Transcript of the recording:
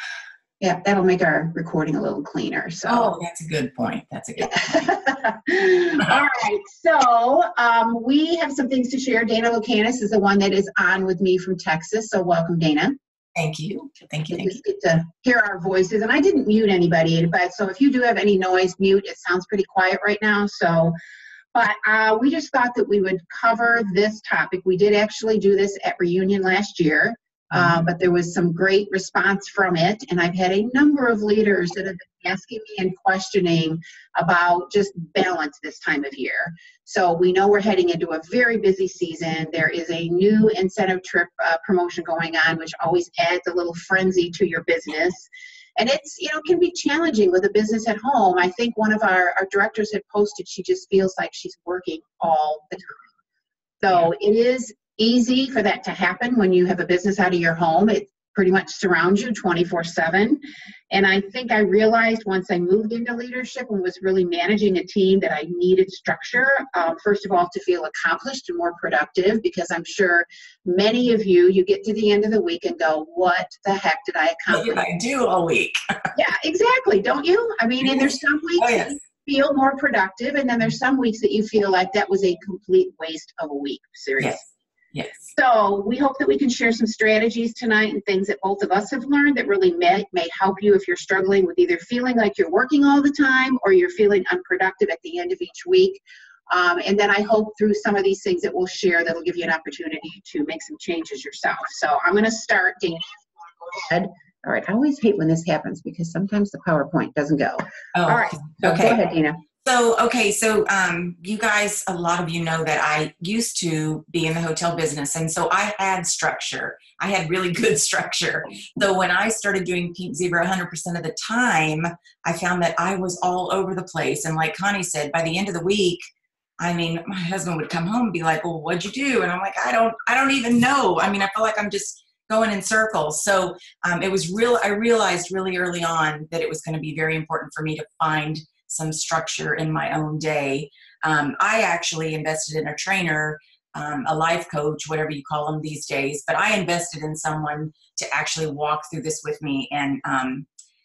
Yeah, that'll make our recording a little cleaner. So. Oh, that's a good point. That's a good point. All right, so um, we have some things to share. Dana Lucanis is the one that is on with me from Texas. So welcome, Dana. Thank you. Thank you. Thank you. Get to hear our voices. And I didn't mute anybody, but so if you do have any noise, mute. It sounds pretty quiet right now. So, but uh, we just thought that we would cover this topic. We did actually do this at reunion last year. Uh, mm-hmm. but there was some great response from it. And I've had a number of leaders that have been asking me and questioning about just balance this time of year. So we know we're heading into a very busy season. There is a new incentive trip uh, promotion going on, which always adds a little frenzy to your business. And it's, you know, can be challenging with a business at home. I think one of our, our directors had posted she just feels like she's working all the time. So it is easy for that to happen when you have a business out of your home. It pretty much surrounds you 24 7. And I think I realized once I moved into leadership and was really managing a team that I needed structure, um, first of all, to feel accomplished and more productive, because I'm sure many of you, you get to the end of the week and go, What the heck did I accomplish? What did I do all week? yeah, exactly. Don't you? I mean, and there's some weeks. Oh, yes. Feel more productive, and then there's some weeks that you feel like that was a complete waste of a week. Seriously. Yes. Yes. So we hope that we can share some strategies tonight and things that both of us have learned that really may, may help you if you're struggling with either feeling like you're working all the time or you're feeling unproductive at the end of each week. Um, and then I hope through some of these things that we'll share that'll give you an opportunity to make some changes yourself. So I'm going to start, Dana. Ahead. All right. I always hate when this happens because sometimes the PowerPoint doesn't go. Oh, All right. So okay. Go ahead, Dina. So, okay, so um, you guys, a lot of you know that I used to be in the hotel business, and so I had structure. I had really good structure. So, when I started doing Pink Zebra 100% of the time, I found that I was all over the place. And, like Connie said, by the end of the week, I mean, my husband would come home and be like, "Well, what'd you do?" And I'm like, "I don't, I don't even know." I mean, I feel like I'm just going in circles. So, um, it was real. I realized really early on that it was going to be very important for me to find some structure in my own day. Um, I actually invested in a trainer, um, a life coach, whatever you call them these days, but I invested in someone to actually walk through this with me. And um,